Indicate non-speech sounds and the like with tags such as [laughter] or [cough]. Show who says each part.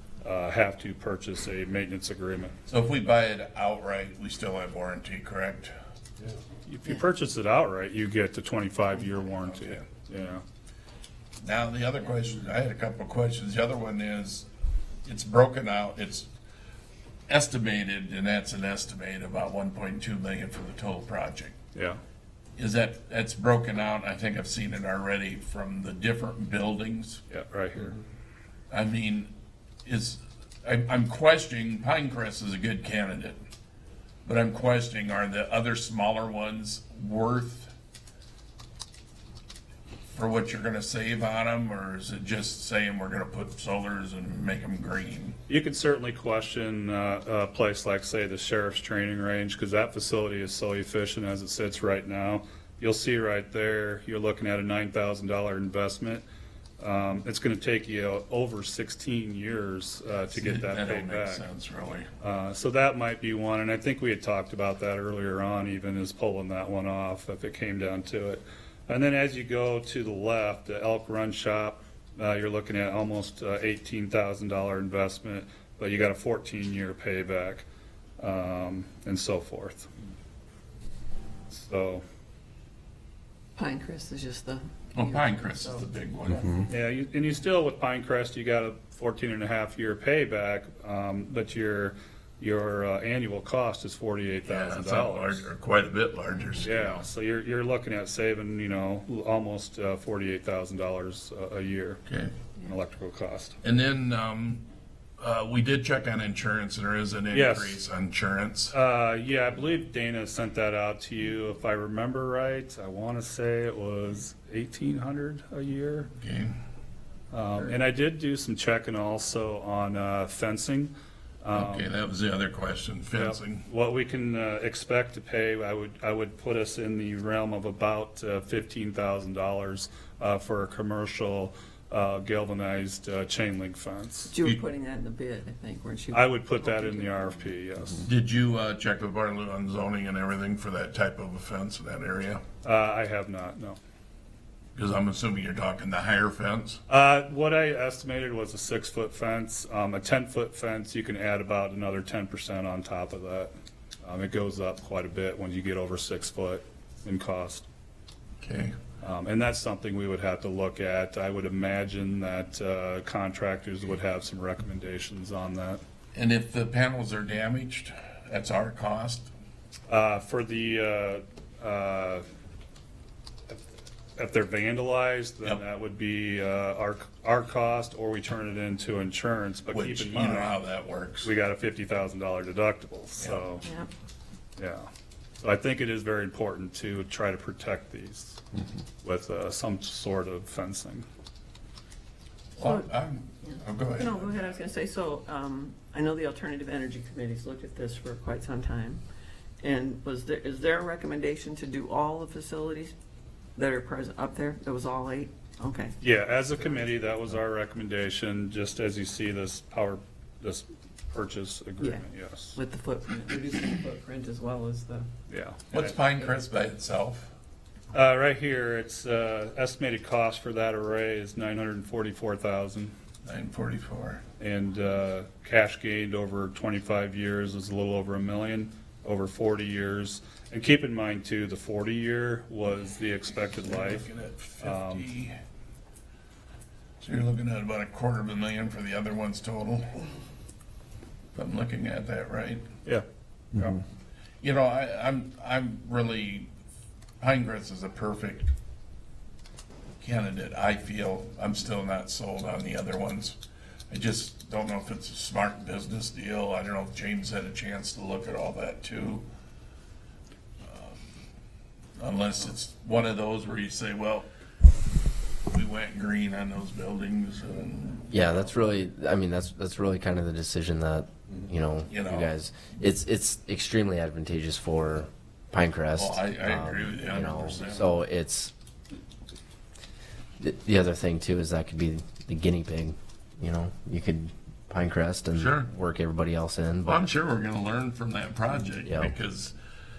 Speaker 1: uh, uh, have to purchase a maintenance agreement.
Speaker 2: So if we buy it outright, we still have warranty, correct?
Speaker 1: If you purchase it outright, you get the 25-year warranty, yeah.
Speaker 2: Now, the other question, I had a couple of questions. The other one is, it's broken out, it's estimated, and that's an estimate, about one point two million for the total project.
Speaker 1: Yeah.
Speaker 2: Is that, that's broken out, I think I've seen it already, from the different buildings?
Speaker 1: Yeah, right here.
Speaker 2: I mean, is, I'm, I'm questioning, Pinecrest is a good candidate, but I'm questioning, are the other smaller ones worth for what you're gonna save on them, or is it just saying we're gonna put solars and make them green?
Speaker 1: You can certainly question uh, a place like, say, the sheriff's training range, because that facility is so efficient as it sits right now. You'll see right there, you're looking at a $9,000 investment. Um, It's going to take you over 16 years uh, to get
Speaker 2: [laughs]
Speaker 1: that
Speaker 2: don't
Speaker 1: paid
Speaker 2: make
Speaker 1: back.
Speaker 2: sense, really.
Speaker 1: Uh, So that might be one, and I think we had talked about that earlier on, even as pulling that one off if it came down to it. And then as you go to the left, the Elk Run Shop, uh, you're looking at almost uh, $18,000 investment, but you got a 14-year payback um, and so forth. So,
Speaker 3: Pinecrest is just the.
Speaker 2: Well, Pinecrest is the big one.
Speaker 1: yeah, you- and you still with Pinecrest, you got a 14 and a half year payback, um, but your, your uh, annual cost is
Speaker 2: Yeah,
Speaker 1: $48,000.
Speaker 2: it's a larger, quite a bit larger
Speaker 1: Yeah,
Speaker 2: scale.
Speaker 1: so you're, you're looking at saving, you know, l- almost uh, $48,000 a- a year
Speaker 2: Okay.
Speaker 1: in electrical cost.
Speaker 2: And then, um, uh, we did check on insurance, there is an
Speaker 1: Yes.
Speaker 2: increase on insurance.
Speaker 1: Uh, yeah, I believe Dana sent that out to you, if I remember right. I want to say it was 1,800 a year.
Speaker 2: Okay.
Speaker 1: Um, And I did do some checking also on uh, fencing.
Speaker 2: Okay, that was the other question, fencing.
Speaker 1: Um, Yep. What we can uh, expect to pay, I would, I would put us in the realm of about uh, $15,000 uh, for a commercial uh, galvanized uh, chain link fence.
Speaker 3: You were putting that in the bid, I think, weren't you?
Speaker 1: I would put that in the RFP, yes.
Speaker 2: Did you uh, check with Bartlett on zoning and everything for that type of offense in that area?
Speaker 1: Uh, I have not, no.
Speaker 2: Because I'm assuming you're talking the higher fence?
Speaker 1: Uh, What I estimated was a six-foot fence. Um, A 10-foot fence, you can add about another 10% on top of that. Um, It goes up quite a bit when you get over six foot in cost.
Speaker 2: Okay.
Speaker 1: Um, And that's something we would have to look at. I would imagine that uh, contractors would have some recommendations on that.
Speaker 2: And if the panels are damaged, that's our cost?
Speaker 1: Uh, For the, uh, uh, if- if they're vandalized, then
Speaker 2: Yep.
Speaker 1: that would be uh, our, our cost, or we turn it into insurance. But
Speaker 2: Which,
Speaker 1: keep
Speaker 2: you
Speaker 1: in
Speaker 2: know how
Speaker 1: mind,
Speaker 2: that works.
Speaker 1: we got a $50,000 deductible, so,
Speaker 3: Yep.
Speaker 1: yeah. So I think it is very important to try to protect these
Speaker 2: Mm-hmm.
Speaker 1: with uh, some sort of fencing.
Speaker 2: Well, I'm- oh, go ahead.
Speaker 3: No, go ahead, I was gonna say, so, um, I know the Alternative Energy Committee's looked at this for quite some time. And was there, is there a recommendation to do all the facilities that are present up there? It was all eight? Okay.
Speaker 1: Yeah, as a committee, that was our recommendation, just as you see this power, this purchase agreement, yes,
Speaker 3: With the footprint, reducing the footprint as well as the.
Speaker 1: yeah.
Speaker 2: What's Pinecrest by itself?
Speaker 1: Uh, right here, it's, uh, estimated cost for that array is nine hundred and forty-four thousand.
Speaker 2: Nine forty-four.
Speaker 1: And, uh, cash gained over twenty-five years is a little over a million, over forty years. And keep in mind too, the forty year was the expected life. um,
Speaker 2: Looking at fifty. So you're looking at about a quarter of a million for the other ones total? If I'm looking at that right?
Speaker 1: Yeah. Yeah.
Speaker 2: Mm-hmm. You know, I, I'm, I'm really, Pinecrest is a perfect candidate, I feel. I'm still not sold on the other ones. I just don't know if it's a smart business deal. I don't know if James had a chance to look at all that too. Um, Unless it's one of those where you say, well, we went green on those buildings and,
Speaker 4: Yeah, that's really. I mean, that's that's really kind of the decision that you know
Speaker 2: Mm-hmm. You
Speaker 4: you,
Speaker 2: know.
Speaker 4: guys. It's it's extremely advantageous for Pinecrest. um,
Speaker 2: Oh, I- I agree with you
Speaker 4: You know,
Speaker 2: 100%.
Speaker 4: so it's the, the other thing too is that could be the guinea pig. You know, you could Pinecrest and
Speaker 2: Sure.
Speaker 4: work everybody else in.
Speaker 2: Well,
Speaker 4: But
Speaker 2: I'm sure we're gonna learn from that project
Speaker 4: Yeah.
Speaker 2: because,